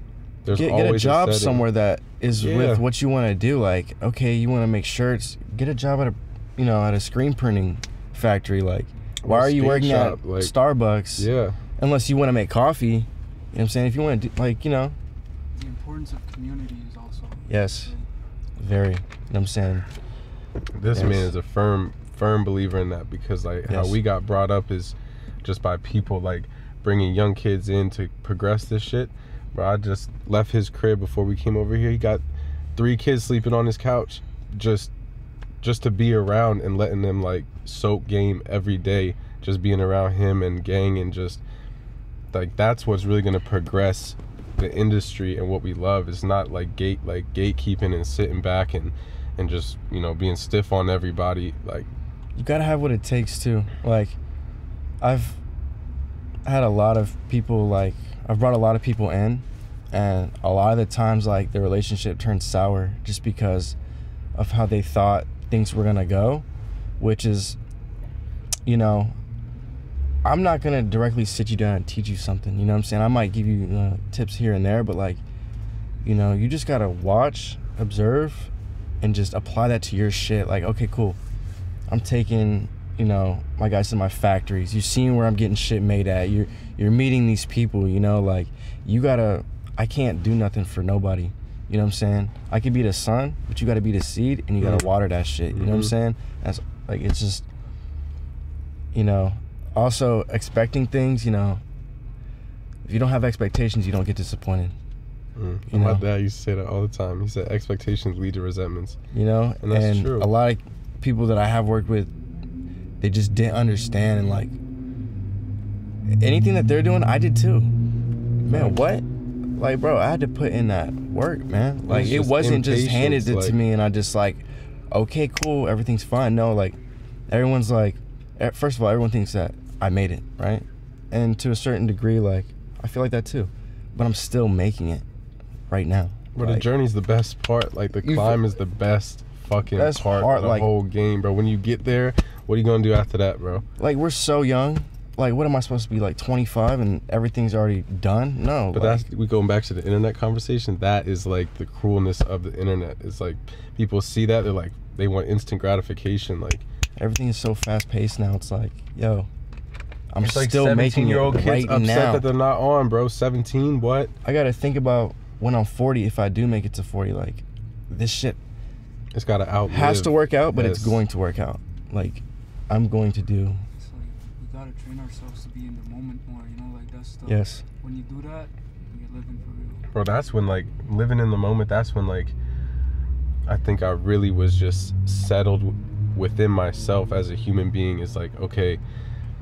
there's Get, get a job setting. somewhere that is Yeah. with what you want to do. Like, okay, you want to make shirts. Get a job at a, you know, at a screen printing factory. Like, why are you working shop, at like- Starbucks? Yeah, Unless you want to make coffee. You know what I'm saying? If you want to do, like, you know, The importance of community is also. yes, very. You know what I'm saying? this man is a firm firm believer in that because like how we got brought up is just by people like bringing young kids in to progress this shit. Bro, I just left his crib before we came over here. He got three kids sleeping on his couch just just to be around and letting them like soak game every day just being around him and gang and just like that's what's really going to progress the industry and what we love it's not like gate like gatekeeping and sitting back and and just you know being stiff on everybody like you gotta have what it takes too. Like, I've had a lot of people like I've brought a lot of people in, and a lot of the times like the relationship turned sour just because of how they thought things were gonna go, which is, you know, I'm not gonna directly sit you down and teach you something. You know what I'm saying? I might give you uh, tips here and there, but like, you know, you just gotta watch, observe, and just apply that to your shit. Like, okay, cool. I'm taking, you know, my guys to my factories. You're seeing where I'm getting shit made at. You're you're meeting these people, you know, like you gotta I can't do nothing for nobody. You know what I'm saying? I could be the sun, but you gotta be the seed and you gotta Mhm. water that shit. You know what I'm Mhm. saying? That's like it's just you know, also expecting things, you know, if you don't have expectations, you don't get disappointed. mm. You my know. dad used to say that all the time he said expectations lead to resentments you know And that's true. a lot of people that i have worked with they just didn't understand and like anything that they're doing i did too. Man what? Like bro i had to put in that work man. Like it just wasn't just handed it impatience, to me and i just like okay cool everything's fine. No like everyone's like first of all everyone thinks that i made it right? And to a certain degree like i feel like that too but i'm still making it right now. But the journey's the best part. Like the climb is the best fucking Best part, part, of the like- whole game bro. When you get there what are you gonna do after that bro like we're so young. Like, what am I supposed to be like 25 and everything's already done? No, But like, that's we going back to the internet conversation. That is like the cruelness of the internet. It's like people see that they're like they want instant gratification. Like everything is so fast paced now. It's like, yo, I'm it's like still making it year old kids right upset now. that they're not on, bro. Seventeen, what? I gotta think about when I'm 40. If I do make it to 40, like this shit It's got to outlive. has to work out, but it's going to work out. Like, I'm going to do It's like we gotta train ourselves to be in the moment more. You know, like that's the. yes. When you do that, you're living for real. bro. That's when like living in the moment. That's when like I think I really was just settled within myself as a human being. Is like okay.